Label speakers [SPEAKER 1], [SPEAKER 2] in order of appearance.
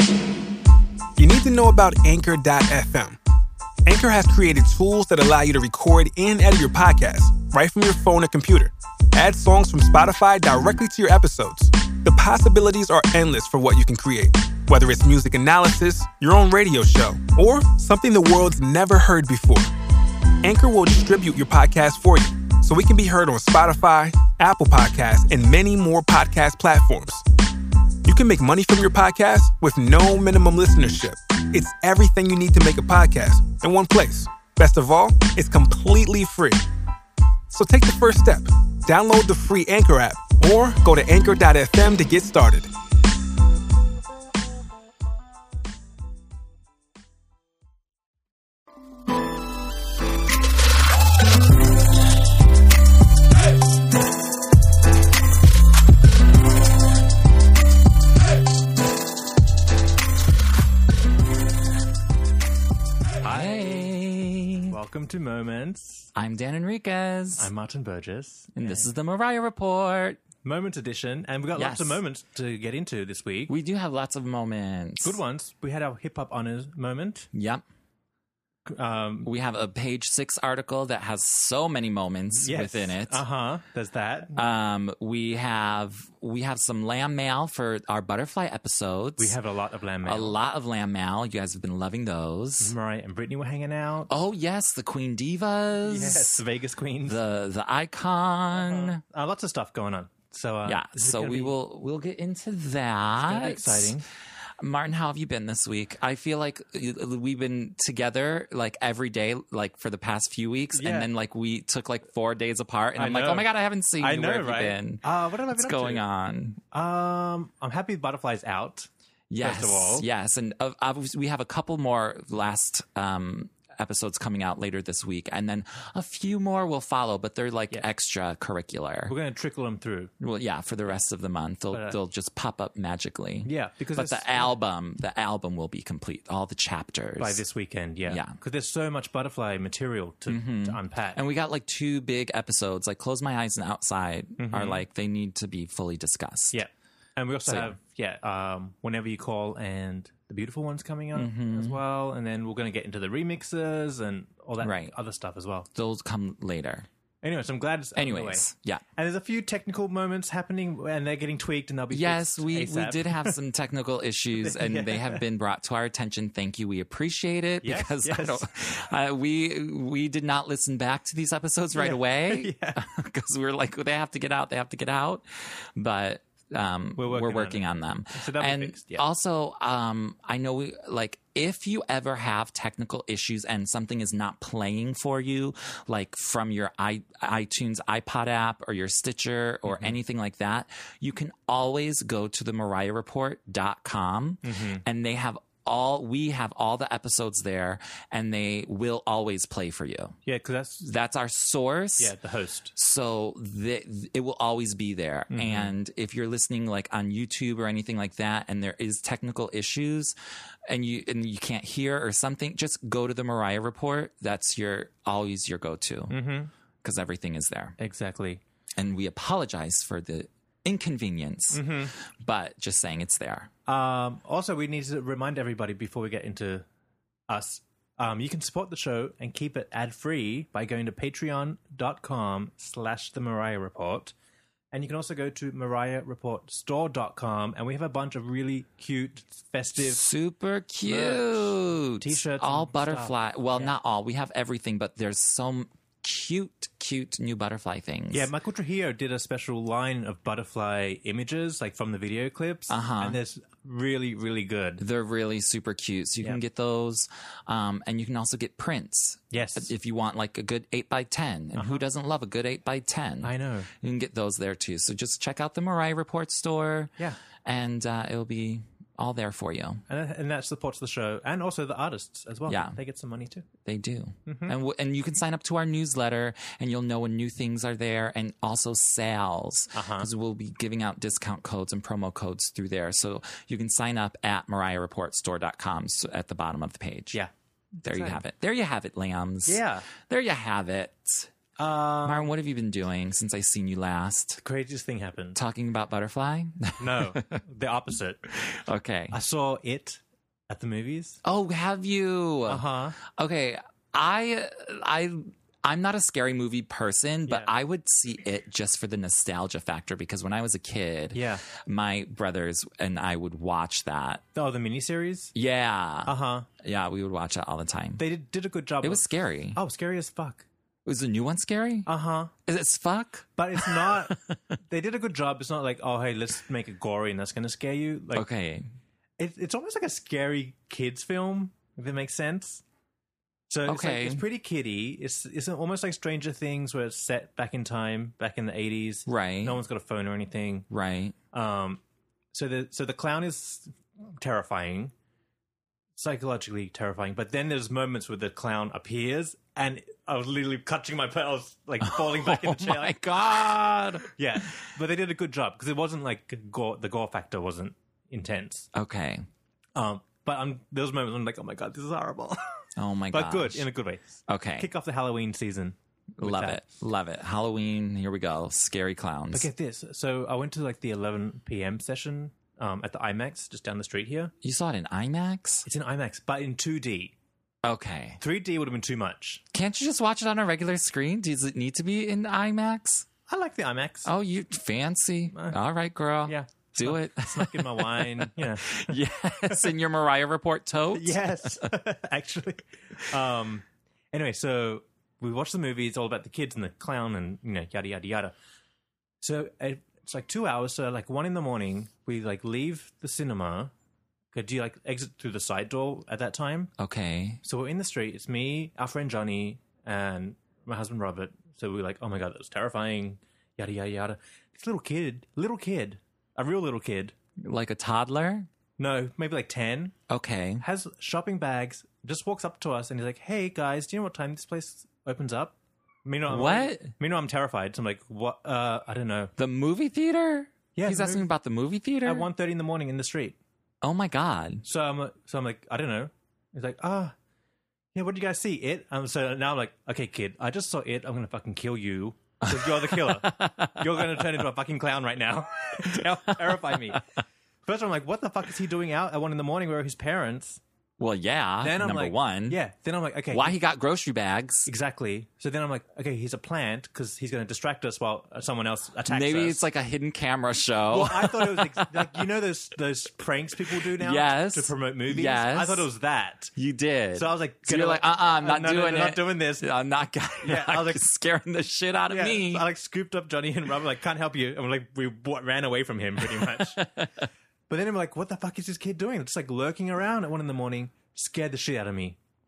[SPEAKER 1] You need to know about Anchor.fm. Anchor has created tools that allow you to record and edit your podcast right from your phone or computer. Add songs from Spotify directly to your episodes. The possibilities are endless for what you can create, whether it's music analysis, your own radio show, or something the world's never heard before. Anchor will distribute your podcast for you so it can be heard on Spotify, Apple Podcasts, and many more podcast platforms. You can make money from your podcast with no minimum listenership. It's everything you need to make a podcast in one place. Best of all, it's completely free. So take the first step. Download the free Anchor app or go to anchor.fm to get started.
[SPEAKER 2] Hi.
[SPEAKER 3] Welcome to Moments.
[SPEAKER 2] I'm Dan Enriquez.
[SPEAKER 3] I'm Martin Burgess.
[SPEAKER 2] and this is the Mariah Report.
[SPEAKER 3] Moment edition, and we've got lots of
[SPEAKER 2] Yes.
[SPEAKER 3] moments to get into this week.
[SPEAKER 2] We do have lots of moments.
[SPEAKER 3] Good ones. We had our hip hop honors moment.
[SPEAKER 2] Yep.
[SPEAKER 3] Um,
[SPEAKER 2] We have a page six article that has so many moments
[SPEAKER 3] yes.
[SPEAKER 2] within it.
[SPEAKER 3] Uh huh. There's that.
[SPEAKER 2] Um, we have we have some lamb mail for our butterfly episodes.
[SPEAKER 3] we have a lot of lamb
[SPEAKER 2] a
[SPEAKER 3] mail. Mm-hmm.
[SPEAKER 2] lot of lamb mail. You guys have been loving those.
[SPEAKER 3] Mariah and Brittany were hanging out.
[SPEAKER 2] Oh yes, the Queen Divas.
[SPEAKER 3] yes, the Vegas Queens.
[SPEAKER 2] The the icon.
[SPEAKER 3] uh, lots of stuff going on. So uh,
[SPEAKER 2] Yeah.
[SPEAKER 3] this is
[SPEAKER 2] So
[SPEAKER 3] gonna
[SPEAKER 2] we
[SPEAKER 3] be-
[SPEAKER 2] will we'll get into
[SPEAKER 3] it's
[SPEAKER 2] that.
[SPEAKER 3] gonna be exciting.
[SPEAKER 2] Martin, how have you been this week? I feel like uh, we've been together like every day, like for the past few weeks,
[SPEAKER 3] Yeah.
[SPEAKER 2] and then like we took like four days apart, and
[SPEAKER 3] I
[SPEAKER 2] I am like,
[SPEAKER 3] know.
[SPEAKER 2] oh my god, I haven't seen
[SPEAKER 3] I
[SPEAKER 2] you.
[SPEAKER 3] know,
[SPEAKER 2] Where have
[SPEAKER 3] right?
[SPEAKER 2] you been?
[SPEAKER 3] Uh, what have I
[SPEAKER 2] What's
[SPEAKER 3] been up
[SPEAKER 2] going
[SPEAKER 3] to?
[SPEAKER 2] on?
[SPEAKER 3] Um, I'm happy Butterfly's out.
[SPEAKER 2] Yes,
[SPEAKER 3] of all.
[SPEAKER 2] yes, and uh, obviously we have a couple more last um, episodes coming out later this week, and then a few more will follow, but they're like extra curricular.
[SPEAKER 3] We're going to trickle them through.
[SPEAKER 2] Well, yeah, for the rest of the month, they'll
[SPEAKER 3] uh,
[SPEAKER 2] they'll just pop up magically.
[SPEAKER 3] Yeah, because
[SPEAKER 2] but
[SPEAKER 3] there's-
[SPEAKER 2] the album, the album will be complete, all the chapters
[SPEAKER 3] by this weekend. Yeah,
[SPEAKER 2] Yeah. Mm-hmm.
[SPEAKER 3] Because there's so much Butterfly material to, to unpack.
[SPEAKER 2] And we got like two big episodes, like Close My Eyes and Outside are like they need to be fully discussed.
[SPEAKER 3] Mm-hmm. Yeah. And we also
[SPEAKER 2] So-
[SPEAKER 3] have, yeah, um, Whenever You Call and The Beautiful One's coming up
[SPEAKER 2] Mm-hmm.
[SPEAKER 3] as well. And then we're going to get into the remixes and all that
[SPEAKER 2] Right.
[SPEAKER 3] other stuff as well.
[SPEAKER 2] They'll come later.
[SPEAKER 3] Anyways, I'm glad it's out of the way.
[SPEAKER 2] Anyways, yeah.
[SPEAKER 3] And there's a few technical moments happening and they're getting tweaked and they'll be
[SPEAKER 2] Yes,
[SPEAKER 3] fixed
[SPEAKER 2] we, we
[SPEAKER 3] ASAP.
[SPEAKER 2] did have some technical issues and they have been brought to our attention. Thank you. We appreciate it
[SPEAKER 3] Yes,
[SPEAKER 2] because I
[SPEAKER 3] yes.
[SPEAKER 2] don't, uh, we we did not listen back to these episodes right away because we were like, they have to get out, they have to get out. But um, we're
[SPEAKER 3] working
[SPEAKER 2] working,
[SPEAKER 3] on
[SPEAKER 2] on, them.
[SPEAKER 3] So that'll be
[SPEAKER 2] and
[SPEAKER 3] fixed, yeah.
[SPEAKER 2] also, um, I know we like if you ever have technical issues and something is not playing for you, like from your i iTunes iPod app or your Stitcher or
[SPEAKER 3] Mm-hmm.
[SPEAKER 2] anything like that, you can always go to the MariahReport.com
[SPEAKER 3] Mm-hmm.
[SPEAKER 2] and they have all we have all the episodes there and they will always play for you.
[SPEAKER 3] Yeah, because that's,
[SPEAKER 2] That's our source
[SPEAKER 3] yeah, the host.
[SPEAKER 2] so the, it will always be there
[SPEAKER 3] Mm-hmm.
[SPEAKER 2] and if you're listening like on youtube or anything like that and there is technical issues and you and you can't hear or something just go to the mariah report that's your always your go-to because
[SPEAKER 3] Mm-hmm.
[SPEAKER 2] everything is there
[SPEAKER 3] Exactly.
[SPEAKER 2] and we apologize for the inconvenience
[SPEAKER 3] Mm-hmm.
[SPEAKER 2] but just saying it's there
[SPEAKER 3] Um, also, we need to remind everybody before we get into us. Um, you can support the show and keep it ad free by going to patreon.com slash the Mariah Report. And you can also go to mariahreportstore.com. And we have a bunch of really cute, festive.
[SPEAKER 2] super cute
[SPEAKER 3] T-shirts
[SPEAKER 2] all
[SPEAKER 3] and
[SPEAKER 2] butterfly well not all we have everything but there's some cute cute new butterfly things
[SPEAKER 3] Yeah, Michael Trujillo did a special line of butterfly images, like from the video clips. Uh-huh. And there's really, really good.
[SPEAKER 2] They're really super cute. So you can
[SPEAKER 3] Yeah.
[SPEAKER 2] get those. Um, and you can also get prints
[SPEAKER 3] Yes. Uh-huh.
[SPEAKER 2] if you want like a good 8 by 10 And who doesn't love a good 8 by 10
[SPEAKER 3] I know.
[SPEAKER 2] You can get those there too. So just check out the Mariah Report store.
[SPEAKER 3] Yeah.
[SPEAKER 2] And uh, it'll be all there for you.
[SPEAKER 3] And, and that supports the show and also the artists as well.
[SPEAKER 2] Yeah.
[SPEAKER 3] They get some money too.
[SPEAKER 2] They do.
[SPEAKER 3] Mm-hmm.
[SPEAKER 2] And, w- and you can sign up to our newsletter and you'll know when new things are there and also sales.
[SPEAKER 3] Uh-huh.
[SPEAKER 2] Because we'll be giving out discount codes and promo codes through there. So you can sign up at mariahreportstore.com so at the bottom of the page.
[SPEAKER 3] Yeah.
[SPEAKER 2] There you have it. There you have it, lambs.
[SPEAKER 3] Yeah.
[SPEAKER 2] There you have it.
[SPEAKER 3] Um,
[SPEAKER 2] Martin, what have you been doing since I seen you last?
[SPEAKER 3] craziest thing happened.
[SPEAKER 2] Talking about butterfly?
[SPEAKER 3] No, the opposite.
[SPEAKER 2] okay.
[SPEAKER 3] I saw it at the movies.
[SPEAKER 2] Oh, have you?
[SPEAKER 3] Uh huh.
[SPEAKER 2] Okay, I I I'm not a scary movie person, but
[SPEAKER 3] Yeah.
[SPEAKER 2] I would see it just for the nostalgia factor because when I was a kid,
[SPEAKER 3] Yeah.
[SPEAKER 2] my brothers and I would watch that.
[SPEAKER 3] Oh, the miniseries.
[SPEAKER 2] Yeah.
[SPEAKER 3] Uh huh.
[SPEAKER 2] Yeah, we would watch it all the time.
[SPEAKER 3] They did, did a good job.
[SPEAKER 2] It was
[SPEAKER 3] of-
[SPEAKER 2] scary.
[SPEAKER 3] Oh, scary as fuck.
[SPEAKER 2] Was the new one scary?
[SPEAKER 3] Uh huh.
[SPEAKER 2] Is it fuck?
[SPEAKER 3] But it's not. they did a good job. It's not like, oh, hey, let's make it gory and that's gonna scare you. Like,
[SPEAKER 2] okay.
[SPEAKER 3] it, it's almost like a scary kids film. If that makes sense. So it's, like,
[SPEAKER 2] Okay.
[SPEAKER 3] it's pretty kiddie. It's it's almost like Stranger Things, where it's set back in time, back in the eighties.
[SPEAKER 2] Right.
[SPEAKER 3] No one's got a phone or anything.
[SPEAKER 2] Right.
[SPEAKER 3] Um, so the so the clown is terrifying, psychologically terrifying. But then there's moments where the clown appears, and I was literally clutching my pearls, like falling back in the
[SPEAKER 2] oh
[SPEAKER 3] chair.
[SPEAKER 2] my god.
[SPEAKER 3] Yeah, but they did a good job because it wasn't like gore, the gore factor wasn't intense.
[SPEAKER 2] Okay.
[SPEAKER 3] Um, but I'm, those moments I'm like, oh my god, this is horrible,
[SPEAKER 2] Oh my
[SPEAKER 3] but
[SPEAKER 2] god.
[SPEAKER 3] good in a good way.
[SPEAKER 2] Okay.
[SPEAKER 3] Kick off the Halloween season. with
[SPEAKER 2] Love
[SPEAKER 3] that.
[SPEAKER 2] it. Love it. Halloween, here we go. Scary clowns.
[SPEAKER 3] But get this. So I went to like the 11 p.m. session um, at the IMAX just down the street here.
[SPEAKER 2] You saw it in IMAX?
[SPEAKER 3] It's in IMAX, but in 2D.
[SPEAKER 2] Okay.
[SPEAKER 3] 3D would have been too much.
[SPEAKER 2] Can't you just watch it on a regular screen? Does it need to be in IMAX?
[SPEAKER 3] I like the IMAX.
[SPEAKER 2] Oh, you fancy. All right, girl.
[SPEAKER 3] Uh. yeah.
[SPEAKER 2] Do it.
[SPEAKER 3] Snuck in my wine. Yeah.
[SPEAKER 2] yes, in your Mariah Report tote.
[SPEAKER 3] yes. Actually. Um, anyway, so we watched the movie. It's all about the kids and the clown and, you know, yada, yada, yada. So it, it's like two hours. So, like, one in the morning, we like leave the cinema. Could you like exit through the side door at that time?
[SPEAKER 2] Okay.
[SPEAKER 3] So we're in the street. It's me, our friend Johnny, and my husband Robert. So we're like, oh my god, that was terrifying. Yada yada yada. This little kid, little kid, a real little kid.
[SPEAKER 2] Like a toddler?
[SPEAKER 3] No, maybe like ten.
[SPEAKER 2] Okay.
[SPEAKER 3] Has shopping bags. Just walks up to us and he's like, hey guys, do you know what time this place opens up? Meanwhile, I'm
[SPEAKER 2] What?
[SPEAKER 3] Like, meanwhile, I'm terrified. So I'm like, what? Uh, I don't know.
[SPEAKER 2] The movie theater?
[SPEAKER 3] Yeah,
[SPEAKER 2] He's
[SPEAKER 3] the
[SPEAKER 2] asking
[SPEAKER 3] movie-
[SPEAKER 2] about the movie theater?
[SPEAKER 3] At one thirty in the morning in the street.
[SPEAKER 2] oh my God.
[SPEAKER 3] So I'm so I'm like, I don't know. He's like, ah, yeah. What did you guys see? It. Um. So now I'm like, okay, kid. I just saw it. I'm gonna fucking kill you. 'Cause you're the killer. you're gonna turn into a fucking clown right now. Ter- Terrify me. First, I'm like, what the fuck is he doing out at one in the morning where his parents?
[SPEAKER 2] Well, yeah.
[SPEAKER 3] Then I'm
[SPEAKER 2] number
[SPEAKER 3] like,
[SPEAKER 2] one.
[SPEAKER 3] Yeah. Then I'm like, okay,
[SPEAKER 2] Why he got grocery bags?
[SPEAKER 3] Exactly. So then I'm like, okay, he's a plant because he's gonna distract us while uh, someone else attacks us.
[SPEAKER 2] Maybe it's like a hidden camera show.
[SPEAKER 3] Well, I thought it was ex- like you know those those pranks people do now
[SPEAKER 2] Yes.
[SPEAKER 3] to promote movies.
[SPEAKER 2] Yes.
[SPEAKER 3] I thought it was that.
[SPEAKER 2] you did.
[SPEAKER 3] So I was like,
[SPEAKER 2] so
[SPEAKER 3] gonna-
[SPEAKER 2] you're like, uh uh-uh, i am not
[SPEAKER 3] no, no,
[SPEAKER 2] doing
[SPEAKER 3] no,
[SPEAKER 2] it.
[SPEAKER 3] Not doing this.
[SPEAKER 2] I'm not. Got,
[SPEAKER 3] Yeah,
[SPEAKER 2] I
[SPEAKER 3] I was
[SPEAKER 2] was
[SPEAKER 3] like-
[SPEAKER 2] scaring the shit out of
[SPEAKER 3] Yeah,
[SPEAKER 2] me.
[SPEAKER 3] I like scooped up Johnny and Robert, like, can't help you. And we're like, we w- ran away from him pretty much. but then I'm like, what the fuck is this kid doing? It's like lurking around at one in the morning, scared the shit out of me.